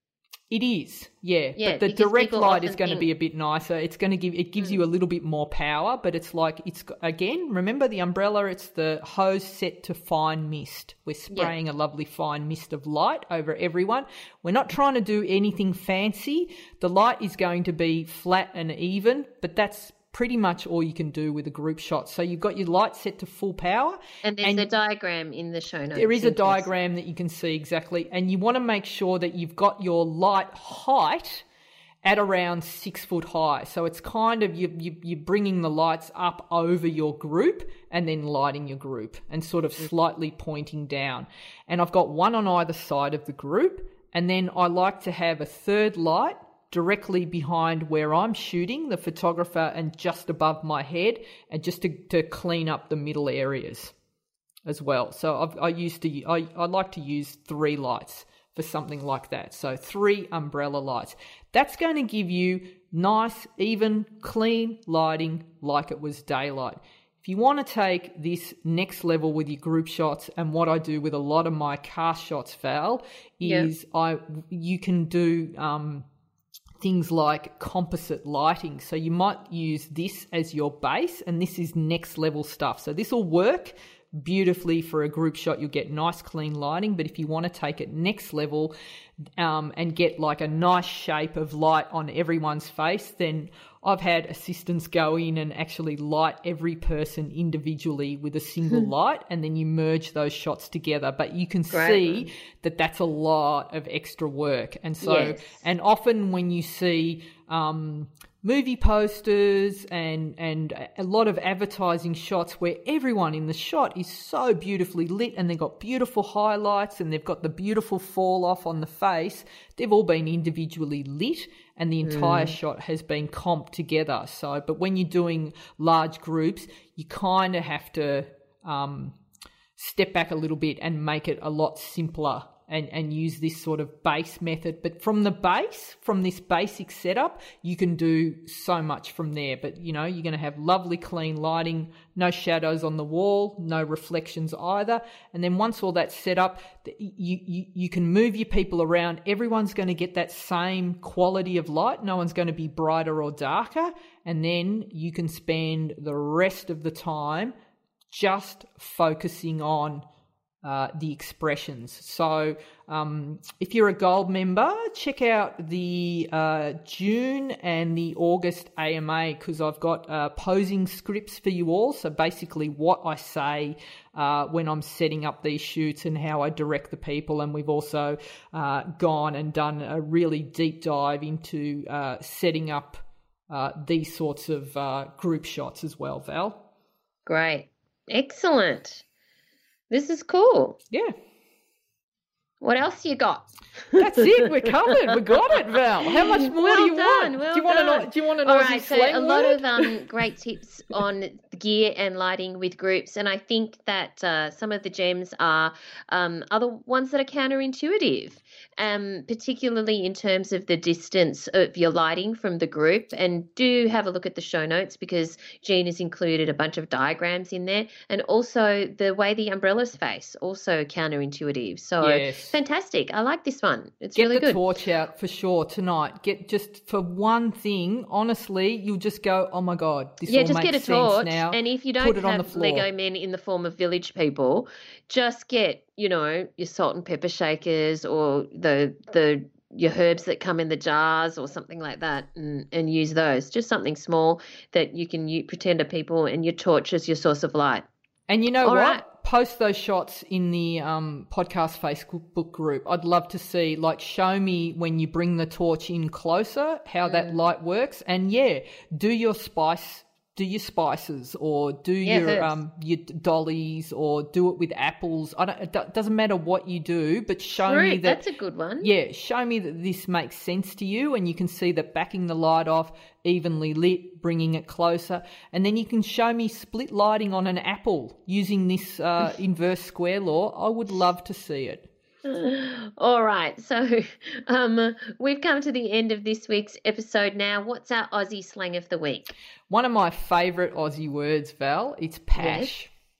It is, yeah. Yeah, but the direct light is going to be a bit nicer. It's going to give it gives you a little bit more power, but it's like it's again. Remember the umbrella? It's the hose set to fine mist. We're spraying a lovely fine mist of light over everyone. We're not trying to do anything fancy. The light is going to be flat and even, but that's pretty much all you can do with a group shot. So you've got your light set to full power, And there's And- a diagram in the show notes. there is a diagram that you can see exactly, and you want to make sure that you've got your light height at around six foot high. So it's kind of you, you you're bringing the lights up over your group and then lighting your group and sort of mm-hmm. slightly pointing down. And I've got one on either side of the group, and then I like to have a third light directly behind where I'm shooting, the photographer, and just above my head, and just to, to clean up the middle areas as well. So I've, I used to I, I like to use three lights for something like that. So three umbrella lights. That's going to give you nice, even, clean lighting like it was daylight. If you want to take this next level with your group shots, and what I do with a lot of my cast shots, Val, is I you can do um, things like composite lighting. So you might use this as your base, and this is next level stuff. So this will work beautifully for a group shot. You'll get nice, clean lighting. But if you want to take it next level um, and get like a nice shape of light on everyone's face, then I've had assistants go in and actually light every person individually with a single light, and then you merge those shots together. But you can Great. see that that's a lot of extra work, and so Yes. and often when you see um, movie posters and and a lot of advertising shots where everyone in the shot is so beautifully lit and they've got beautiful highlights and they've got the beautiful fall off on the face. They've all been individually lit and the entire shot has been comped together. So but when you're doing large groups you kind of have to um, step back a little bit and make it a lot simpler and, and use this sort of base method. But from the base, from this basic setup, you can do so much from there. But you know, you're going to have lovely clean lighting, no shadows on the wall, no reflections either. And then once all that's set up, you, you, you can move your people around. Everyone's going to get that same quality of light. No one's going to be brighter or darker. And then you can spend the rest of the time just focusing on uh, the expressions. So, um, if you're a gold member, check out the uh, June and the August AMA because I've got uh, posing scripts for you all. So, basically, what I say uh, when I'm setting up these shoots and how I direct the people. And we've also uh, gone and done a really deep dive into setting up these sorts of group shots as well, Val. Great. Excellent. This is cool. Yeah. What else you got? That's it. We're covered. We got it, Val. How much more Well do you done, want? well do you want done. to know? Do you want to know? All Aussie so a lot word? of um, great tips on gear and lighting with groups, and I think that uh, some of the gems are um, other ones that are counterintuitive, um, particularly in terms of the distance of your lighting from the group. And do have a look at the show notes because Jean has included a bunch of diagrams in there, and also the way the umbrellas face, also counterintuitive. So Yes. fantastic! I like this one. It's Get really good. Get the torch out for sure tonight. Get just for one thing. Honestly, you'll just go, "Oh my god, this yeah, all just makes get a sense torch, now." and if you don't it on the have. Lego men in the form of village people, just get you know your salt and pepper shakers or the the your herbs that come in the jars or something like that, and and use those. Just something small that you can pretend are people, and your torch is your source of light. And you know All what? right. Post those shots in the um, podcast Facebook group. I'd love to see, like, show me when you bring the torch in closer how Mm. that light works. And yeah, do your spice do your spices or do your um your dollies or do it with apples. I don't. It doesn't matter what you do, but show me Fruit, that. that's a good one. Yeah, show me that this makes sense to you, and you can see that backing the light off, evenly lit, bringing it closer, and then you can show me split lighting on an apple using this uh, inverse square law. I would love to see it. All right, so um, we've come to the end of this week's episode now. What's our Aussie slang of the week? One of my favourite Aussie words, Val, it's pash.